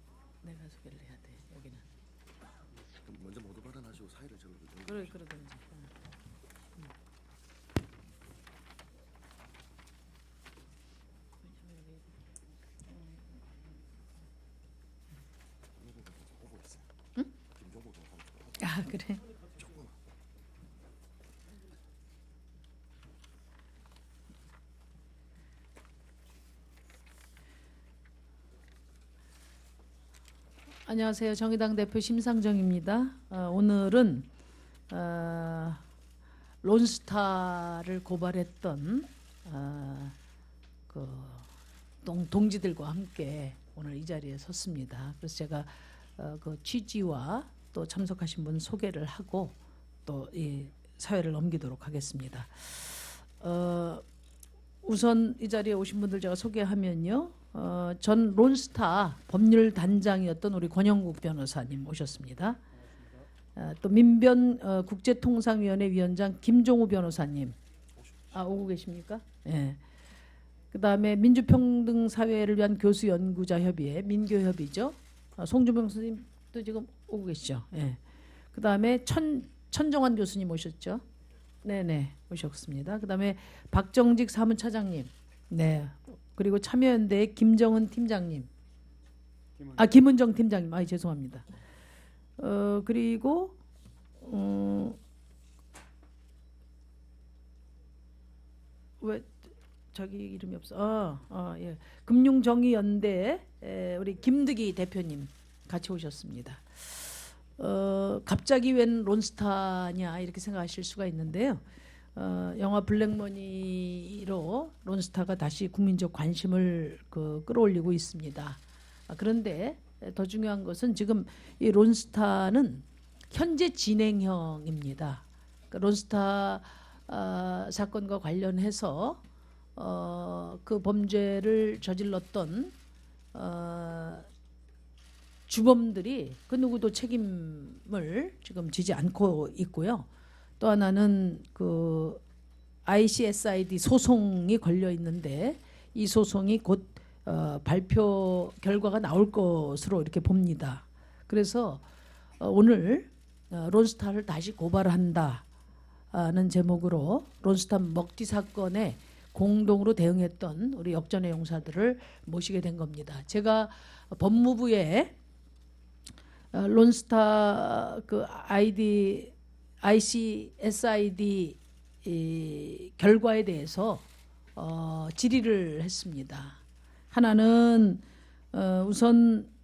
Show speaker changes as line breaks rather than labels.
내가 소개를 해야 돼 여기는.
그럼 먼저 모두 발언하시고 사회를 적으로
그래 그러든지. 응.
오고 있어요.
응?
김종국 동상 오고
아 그래.
조금
안녕하세요. 정의당 대표 심상정입니다. 어, 오늘은 어, 론스타를 고발했던 어, 그 동, 동지들과 함께 오늘 이 자리에 섰습니다. 그래서 제가 어, 그 취지와 또 참석하신 분 소개를 하고 또 이 사회를 넘기도록 하겠습니다. 어, 우선 이 자리에 오신 분들 제가 소개하면요. 어, 전 론스타 법률 단장이었던 우리 권영국 변호사님 모셨습니다. 어, 또 민변 어, 국제통상위원회 위원장 김종우 변호사님 아 오고 계십니까? 예. 그다음에 민주평등 사회를 위한 교수 연구자 협의회 민교협이죠. 아, 송주병 선생님도 지금 오고 계시죠. 예. 그다음에 천 천정환 교수님 오셨죠. 네네 오셨습니다. 그다음에 박정직 사무차장님, 네 그리고 참여연대 김정은 팀장님, 아 김은정 팀장님, 아 죄송합니다. 어 그리고 어, 왜 자기 이름이 없어? 아, 아 예, 금융정의연대 에, 우리 김득희 대표님 같이 오셨습니다. 어, 갑자기 웬 론스타냐 이렇게 생각하실 수가 있는데요. 어, 영화 블랙머니로 론스타가 다시 국민적 관심을 그 끌어올리고 있습니다. 아, 그런데 더 중요한 것은 지금 이 론스타는 현재 진행형입니다. 그 론스타 아, 사건과 관련해서 어, 그 범죄를 저질렀던 어, 주범들이 그 누구도 책임을 지금 지지 않고 있고요. 또 하나는 그 ICSID 소송이 걸려 있는데 이 소송이 곧 어, 발표 결과가 나올 것으로 이렇게 봅니다. 그래서 어, 오늘 어, 론스타를 다시 고발한다는 제목으로 론스타 먹튀 사건에 공동으로 대응했던 우리 역전의 용사들을 모시게 된 겁니다. 제가 법무부에 어, 론스타 그 아이디 ICSID 이 결과에 대해서 어, 질의를 했습니다. 하나는 어, 우선